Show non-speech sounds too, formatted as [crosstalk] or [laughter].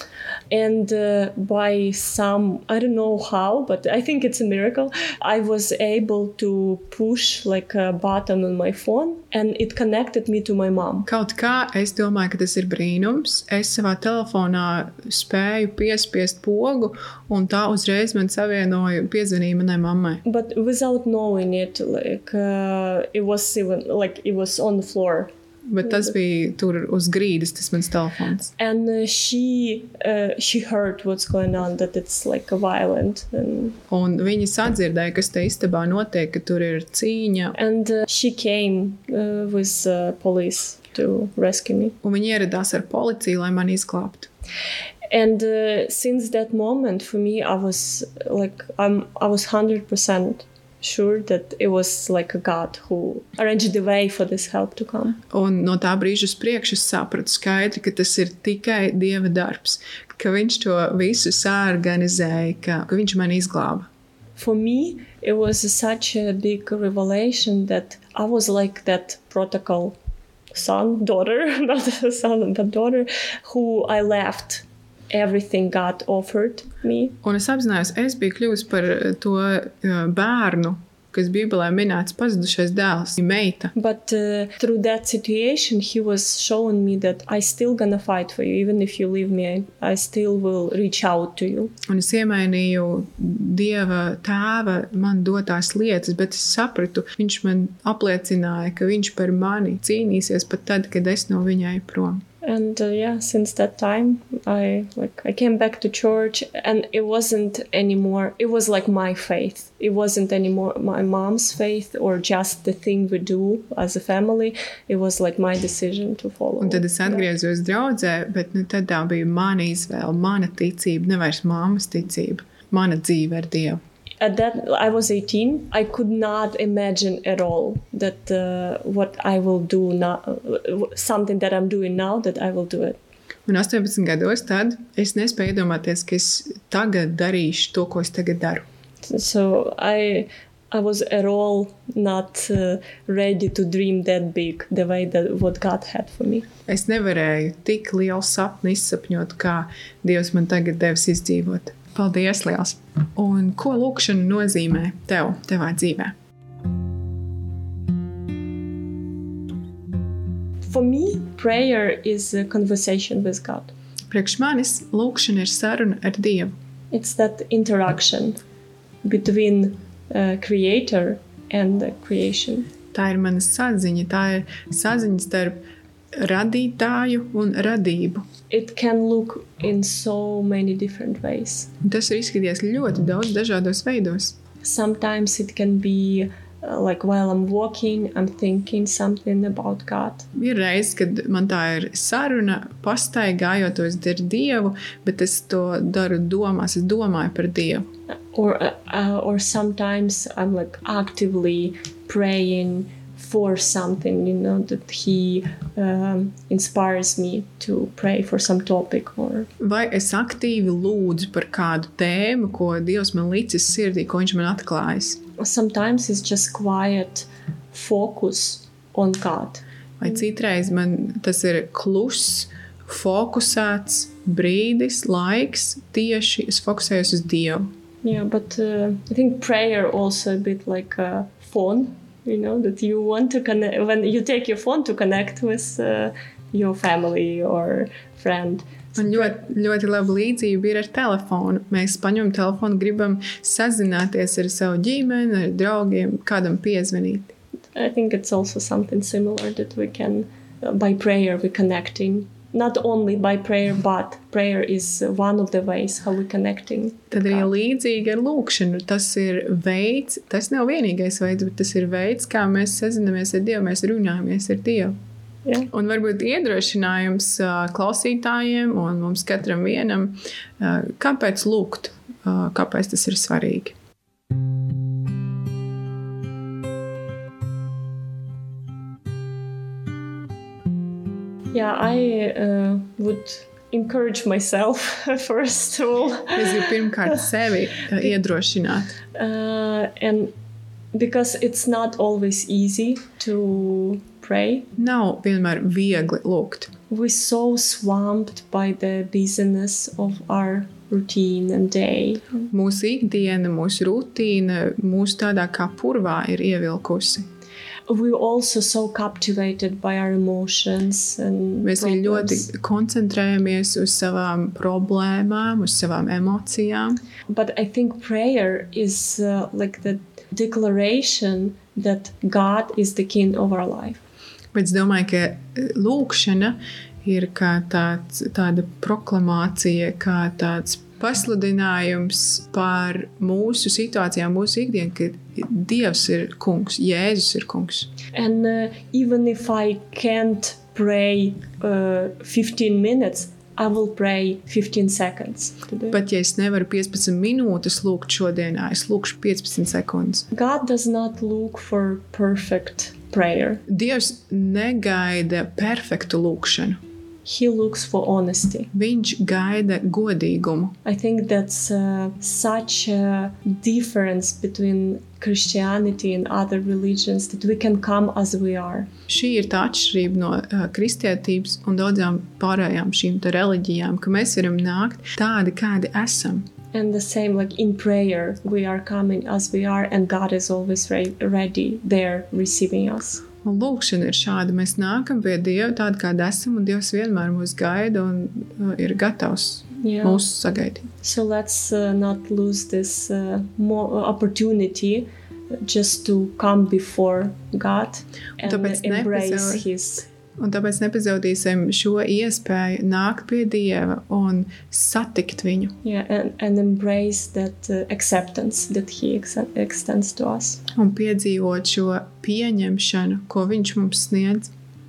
And uh, by some I don't know how, but I think it's a miracle. I was able to push like a button on my phone, and it connected me to my mom. Kaut kā es domāju, ka tas ir brīnums. Es savā telefonā spēju piespiest pogu, un tā uzreiz man savienoja, piezvanīja manai mammai. But without knowing it, like uh, it was even like it was on the floor. Bet tas bija tur uz grīdas, tas mans telefons. and uh, she uh, she heard what's going on that it's like a violent and Un viņi sadzirdēja, kas te istabā notiek, ka tur ir cīņa. and uh, she came uh, with uh, police to rescue me Un viņi ieradās ar policiju, lai mani izglābtu. and uh, since that moment for me i was like i'm i was 100% sure that it was like a god who arranged the way for this help to come Un no tā brīža uz priekšu es sapratu skaidri, ka tas ir tikai dieva darbs, ka viņš to visu sāorganizēja, ka, ka viņš mani izglāba. for me it was such a big revelation that i was like that protocol son daughter [laughs] not son but daughter who i left everything god offered me Un es apzinājos, es biju kļuvusi par eh, to eh, bērnu, kas Bībelē minēts pazudušais dēls, meita. but uh, through that situation he was showing me that i still gonna fight for you even if you leave me i, still will reach out to you Un es iemainīju dieva tēva man dotās lietas, bet es sapratu, viņš man apliecināja, ka viņš par mani cīnīsies pat tad, kad es no viņa eju prom. And uh, yeah since that time i like i came back to church and it wasn't anymore it was like my faith it wasn't anymore my mom's faith or just the thing we do as a family it was like my decision to follow Un tad es that. atgriezos draudzē, bet nu, tad tā bija mana izvēle, mana ticība, nevis mammas ticība, mana dzīve ar Dievu. At that i was 18 i could not imagine at all that uh, what i will do now something that i'm doing now that i will do it Un 18 gados tad es nespēju iedomāties, ka es tagad darīšu to, ko es tagad daru. so i i was at all not uh, ready to dream that big the way that what god had for me Es nevarēju tik lielu sapni izsapņot, kā Dievs man tagad devis izdzīvot. Paldies, liels! Un ko lūkšana nozīmē tev, tevā dzīvē? for me prayer is a conversation with god Priekš manis lūkšana ir saruna ar Dievu. it's that interaction between uh, creator and creation Tā ir mana saziņa, tā ir saziņa starp radītāju un radību. it can look in so many different ways Un tas ir izskatījies ļoti daudz dažādos veidos. sometimes it can be uh, like while i'm walking i'm thinking something about god Ir reizes, kad man tā ir saruna, pastaigājoties ar Dievu, bet es to daru domās, es domāju par Dievu. or uh, uh, or sometimes i'm like actively praying for something you know that he um, inspires me to pray for some topic or Vai es aktīvi lūdzu par kādu tēmu, ko Dievs man licis sirdī, ko Viņš man atklājis? sometimes it's just quiet focus on god Vai citreiz man tas ir kluss, fokusēts brīdis, laiks, tieši es fokusējos uz Dievu. yeah but uh, i think prayer also a bit like a phone you know that you want to connect when you take your phone to connect with uh, your family or friend Man ļoti, ļoti laba līdzība ir ar telefonu. Mēs paņemam telefonu, gribam sazināties ar savu ģimeni, ar draugiem, kādam piezvanīt. I think it's also something similar that we can, uh, by prayer, we connecting. Not only by prayer, but prayer is one of the ways how we connecting. Tad arī līdzīgi ar lūkšanu. Tas ir veids, tas nav vienīgais veids, bet tas ir veids, kā mēs sazināmies ar Dievu, mēs runājamies ar Dievu. Yeah. Un varbūt iedrošinājums klausītājiem un mums katram vienam, kāpēc lūgt, kāpēc tas ir svarīgi. Yeah, I uh, would encourage myself [laughs] first of all. Es gribu pirmkārt [laughs] sevi ā, iedrošināt. Uh, and because it's not always easy to pray, Nav vienmēr viegli lūgt. we're so swamped by the busyness of our routine and day. Mūsu ikdiena, mūsu rutīna, mūsu tādā kā purvā ir ievilkusi. We're also so captivated by our emotions and Mēs arī ļoti koncentrējamies uz savām problēmām, uz savām emocijām. But I think prayer is uh, like the declaration that God is the king of our life. Bet es domāju, ka lūkšana ir kā tāds, tāda proklamācija, kā tāds pasludinājums par mūsu situācijām, mūsu ikdienu, ka Dievs ir kungs, Jēzus ir kungs. And uh, even if I can't pray uh, 15 minutes, I will pray 15 seconds. today. Pat ja es nevaru 15 minūtes lūgt šodienā, es lūkšu 15 sekundes. God does not look for perfect prayer. Dievs negaida perfektu lūkšanu. He looks for honesty. Viņš gaida godīgumu. I think that's uh, such a difference between Christianity and other religions that we can come as we are. Šī ir tā atšķirība no uh, kristietības un daudzām pārējām šīm reliģijām, ka mēs varam nākt tādi, kādi esam. And the same, like in prayer, we are coming as we are, and God is always re- ready there receiving us. Un lūkšana ir šāda. Mēs nākam pie Dieva tādi, kādi esam, un Dievs vienmēr mūs gaida un uh, ir gatavs Yeah. mūs sagaidīt. So let's uh, not lose this uh, more opportunity just to come before God and tāpēc embrace nepazaud- His Un tāpēc nepazaudīsim šo iespēju nākt pie Dieva un satikt viņu. Yeah, and, and embrace that uh, acceptance that He ex- extends to us. Un piedzīvot šo pieņemšanu, ko Viņš mums sniedz.